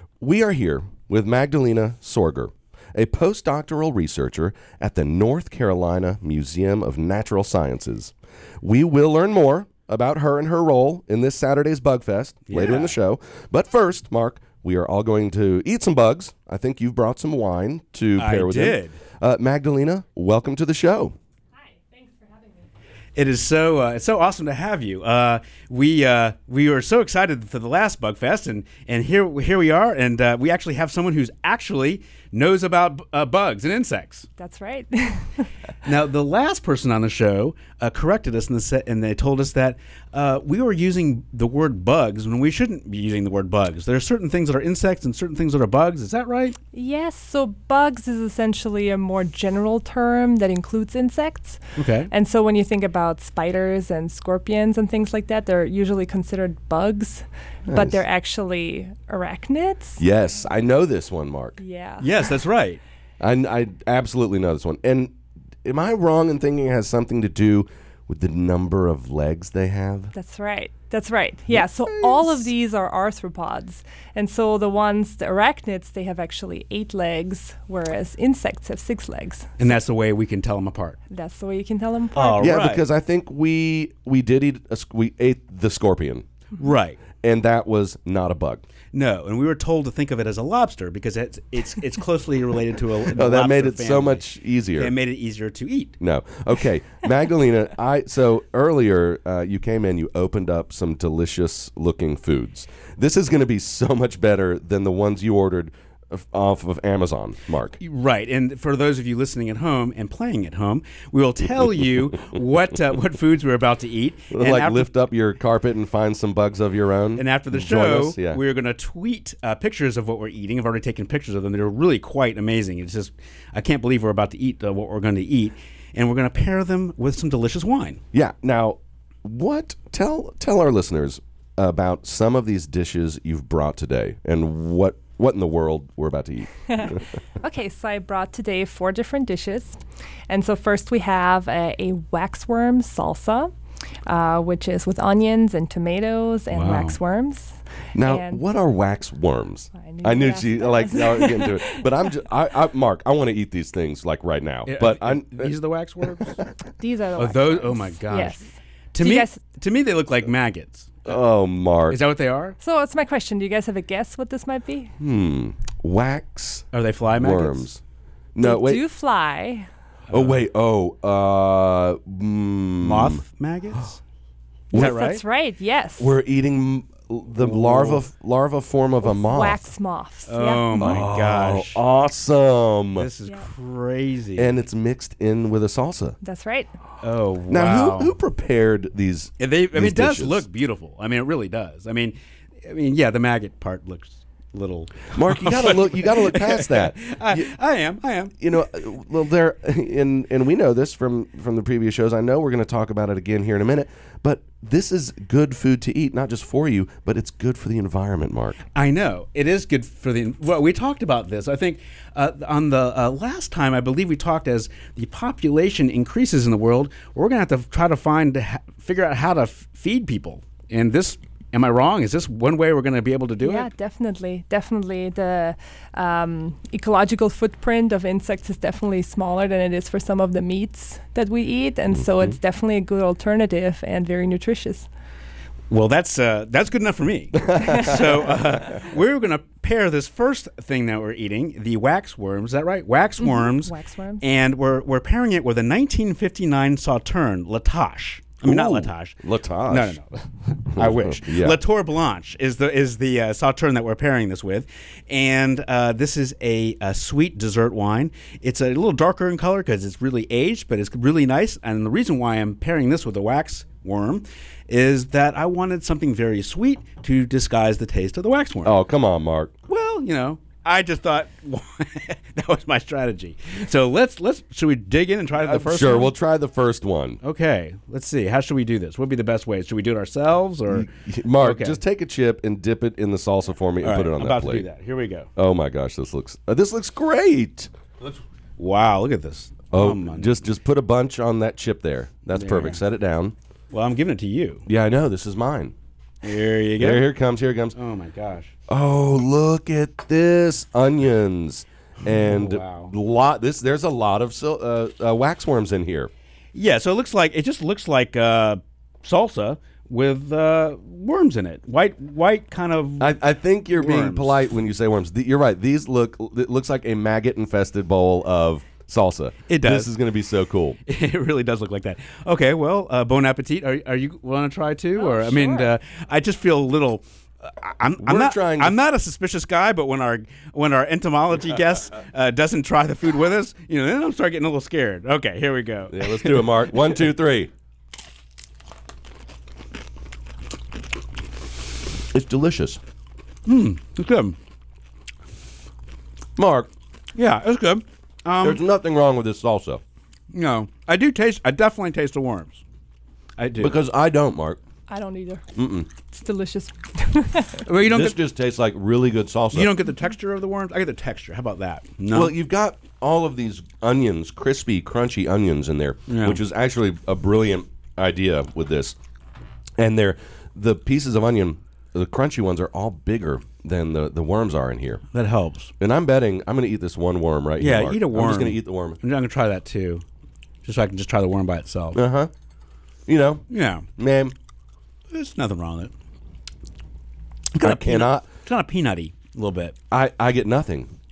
We are here with Magdalena Sorger, a postdoctoral researcher at the North Carolina Museum of Natural Sciences. We will learn more about her and her role in this Saturday's Bugfest later in the show. But first, Mark, we are all going to eat some bugs. I think you've brought some wine to I pair with them. did. Uh, Magdalena, welcome to the show. It is so uh, it's so awesome to have you. Uh, we uh, we were so excited for the last Bugfest, and and here here we are, and uh, we actually have someone who's actually knows about uh, bugs and insects. That's right. Now, the last person on the show uh, corrected us in the set, and they told us that uh, we were using the word bugs when we shouldn't be using the word bugs. There are certain things that are insects and certain things that are bugs. Is that right? yes, so bugs is essentially a more general term that includes insects. Okay. And so when you think about spiders and scorpions and things like that, they're usually considered bugs, but they're actually arachnids. Yes, I know this one, Mark. Yeah. yes, that's right. I, I absolutely know this one. And am I wrong in thinking it has something to do with the number of legs they have? That's right. That's right. Yeah. So all of these are arthropods. And so the ones, the arachnids, they have actually eight legs, whereas insects have six legs. And that's the way we can tell them apart. That's the way you can tell them apart. All right. yeah, because I think we we did eat a, sc- we ate the scorpion, right. and that was not a bug. No, and we were told to think of it as a lobster because it's it's it's closely related to a. Oh, that made it so much easier. It made it easier to eat. no, okay, Magdalena. I so earlier uh, you came in, you opened up some delicious looking foods. This is going to be so much better than the ones you ordered of- off of Amazon, Mark. Right, and for those of you listening at home and playing at home, we will tell you what uh, what foods we're about to eat. And like after- lift up your carpet and find some bugs of your own. And after the Join show, us, yeah. we're going to tweet uh, pictures of what we're eating. I've already taken pictures of them. They're really quite amazing. It's just, I can't believe we're about to eat uh, what we're going to eat. And we're going to pair them with some delicious wine. Yeah. Now, what tell tell our listeners about some of these dishes you've brought today and what what in the world we're about to eat. Okay, so I brought today four different dishes. And so, first, we have a, a waxworm salsa, uh, which is with onions and tomatoes and Wow. waxworms. Now, And- what are wax worms? I knew I knew you'd ask she that. like I was getting to it, but I'm just I, I Mark. I want to eat these things like right now, but I'm Uh, these are the waxworks. These are the oh, those! waxworms. Oh my gosh! Yes. To Do you me, guys- to me, they look like maggots. oh Mark Is that what they are? So, what's my question? Do you guys have a guess what this might be? wax Are they fly maggots? worms. No, They Uh, wait. Do fly. oh wait. Oh, uh, mm, Moth maggots? Is that right? That's right, yes. We're eating m- the larva f- larva form of a moth. Wax moths. Oh my Oh, gosh! awesome! This is crazy. and it's mixed in with a salsa. That's right. oh wow! Now, who, who prepared these? And they, I mean, these it does dishes? look beautiful. I mean, it really does. I mean, I mean, yeah, the maggot part looks little. Mark. You gotta look. You gotta look past that. I, I am. I am. You know, uh, well, there, and and we know this from from the previous shows. I know we're going to talk about it again here in a minute. But this is good food to eat, not just for you, but it's good for the environment, Mark. I know it is good for the. Well, we talked about this. I think uh, on the uh, last time, I believe we talked as the population increases in the world, we're going to have to try to find, ha- figure out how to f- feed people. And this, am I wrong? Is this one way we're going to be able to do Yeah, it? definitely. Definitely. The um, ecological footprint of insects is definitely smaller than it is for some of the meats that we eat. And so Mm-hmm. it's definitely a good alternative and very nutritious. Well, that's uh, that's good enough for me. so uh, we're going to pair this first thing that we're eating, the wax worms. Is that right? Wax worms. Mm-hmm. wax worms. And we're we're pairing it with a 1959 Sauternes Latache. I mean, not Ooh, Latache. Latache. No, no, no. I wish. Yeah. La Tour Blanche is the is the uh, Sauternes that we're pairing this with, and uh, this is a, a sweet dessert wine. It's a little darker in color because it's really aged, but it's really nice. And the reason why I'm pairing this with a wax worm is that I wanted something very sweet to disguise the taste of the wax worm. Oh, come on, Mark. Well, you know, I just thought that was my strategy. So let's let's should we dig in and try the first? Uh, sure, one? we'll try the first one. Okay, let's see. How should we do this? What would be the best way? Should we do it ourselves or Mm-hmm. Mark, Okay. just take a chip and dip it in the salsa for me and All put right, it on I'm that about plate. to do that. Here we go. Oh my gosh, this looks uh, this looks great. Wow, look at this. Oh, Come on. just just put a bunch on that chip there. That's perfect. Set it down. well, I'm giving it to you. Yeah, I know. This is mine. Here you Here, go. here it comes. Here it comes. Oh my gosh. Oh, look at this onions and wow. lot. This there's a lot of sil- uh, uh, waxworms in here. Yeah, so it looks like it just looks like uh, salsa with uh, worms in it. White, white kind of. I, I think you're being Worms. polite when you say worms. The, you're right. These look. It looks like a maggot infested bowl of salsa. It This does. is going to be so cool. it really does look like that. Okay, well, uh, bon appetit. Are, are you want to try Oh, too? or I mean, uh, I just feel a little. uh, I- I'm, I'm We're not. trying to- I'm not a suspicious guy, but when our when our entomology guest uh, doesn't try the food with us, you know, then I'm start getting a little scared. Okay, here we go. Yeah, let's do it, Mark. One, two, three. It's delicious. It's good. Mark, Yeah, it's good. Um, there's nothing wrong with this salsa. No, I do taste. I definitely taste the worms. I do. Because I don't, Mark. I don't either. It's delicious. well, you don't This get just tastes like really good salsa. you don't get the texture of the worms. I get the texture. How about that? No. Well, you've got all of these onions, crispy, crunchy onions in there, Yeah. which is actually a brilliant idea with this. And they're the pieces of onion, the crunchy ones are all bigger than the, the worms are in here. that helps. And I'm betting I'm going to eat this one worm right here. Yeah, Mark. eat a worm. I'm just going to eat the worm. I'm gonna try that too, just so I can just try the worm by itself. Uh huh. You know, yeah, man, there's nothing wrong with it. I cannot. It's kind of peanutty a little bit. I, I get nothing.